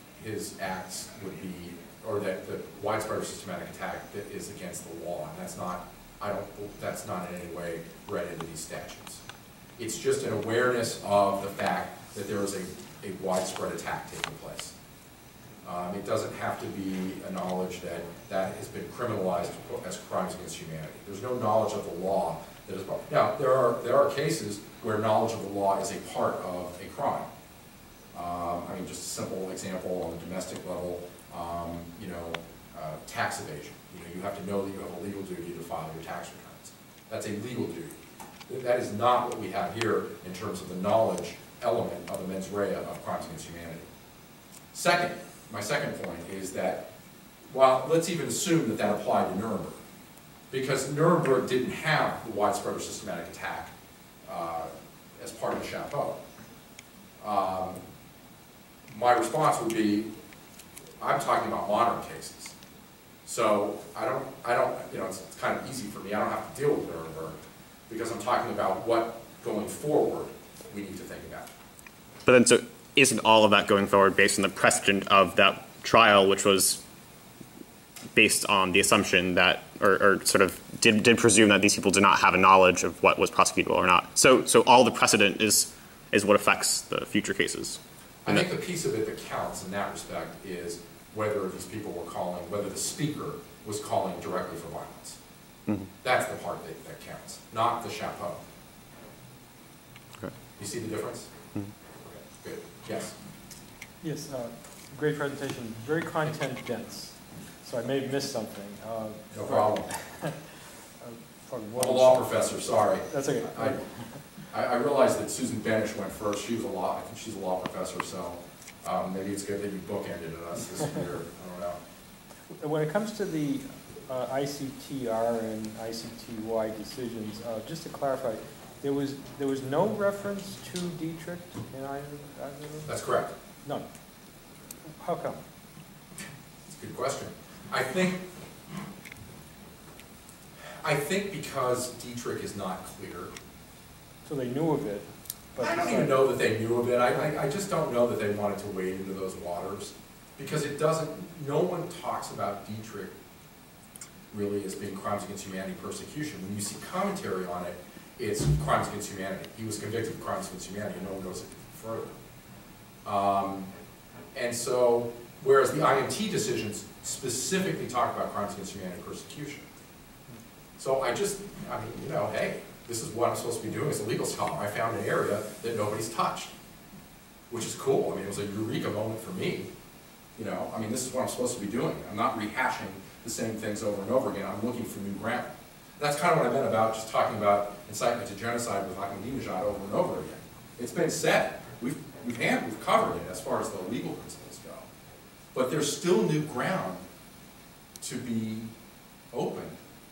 his acts would be, or that the widespread or systematic attack that is against the law, and that's not, I don't, that's not in any way read into these statutes. It's just an awareness of the fact that there is a, a widespread attack taking place. Um, it doesn't have to be a knowledge that that has been criminalized as crimes against humanity. There's no knowledge of the law that is, now, there are, there are cases where knowledge of the law is a part of a crime. Um, I mean, just a simple example on the domestic level, um, you know, uh, tax evasion. You know, you have to know that you have a legal duty to file your tax returns. That's a legal duty. That is not what we have here in terms of the knowledge element of the mens rea of crimes against humanity. Second, my second point is that, well, let's even assume that that applied to Nuremberg, because Nuremberg didn't have the widespread or systematic attack uh, as part of the chapeau. Um, my response would be, I'm talking about modern cases. So I don't, I don't, you know, it's, it's kind of easy for me, I don't have to deal with Nuremberg, because I'm talking about what, going forward, we need to think about. But then, so isn't all of that going forward based on the precedent of that trial, which was based on the assumption that, or, or sort of did, did presume that these people did not have a knowledge of what was prosecutable or not? So, so all the precedent is, is what affects the future cases. I think the piece of it that counts in that respect is whether these people were calling, whether the speaker was calling directly for violence. Mhm. That's the part that, that counts, not the chapeau. Okay. You see the difference? Okay, good, yes. Yes, uh, great presentation, very content dense. So I may have missed something. uh, No problem. uh, I'm a law professor, sorry. That's okay. I, I I realized that Susan Benesch went first, she was a law, I think she's a law professor, so um, maybe it's good that you bookended us this year, I don't know. When it comes to the uh, ICTR and ICTY decisions, uh, just to clarify, there was, there was no reference to Dietrich in either, either of them? That's correct. None. How come? It's a good question. I think, I think because Dietrich is not clear, So they knew of it, but. I don't even know that they knew of it, I, I, I just don't know that they wanted to wade into those waters, because it doesn't, no one talks about Dietrich really as being crimes against humanity persecution. When you see commentary on it, it's crimes against humanity. He was convicted of crimes against humanity, and no one goes further. Um, and so, whereas the IMT decisions specifically talk about crimes against humanity and persecution. So I just, I mean, you know, hey, this is what I'm supposed to be doing as a legal scholar. I found an area that nobody's touched, which is cool. I mean, it was a eureka moment for me. You know, I mean, this is what I'm supposed to be doing. I'm not rehashing the same things over and over again. I'm looking for new ground. That's kind of what I meant about just talking about incitement to genocide with Ahmadinejad over and over again. It's been said. We've, we've, had, we've covered it as far as the legal principles go. But there's still new ground to be opened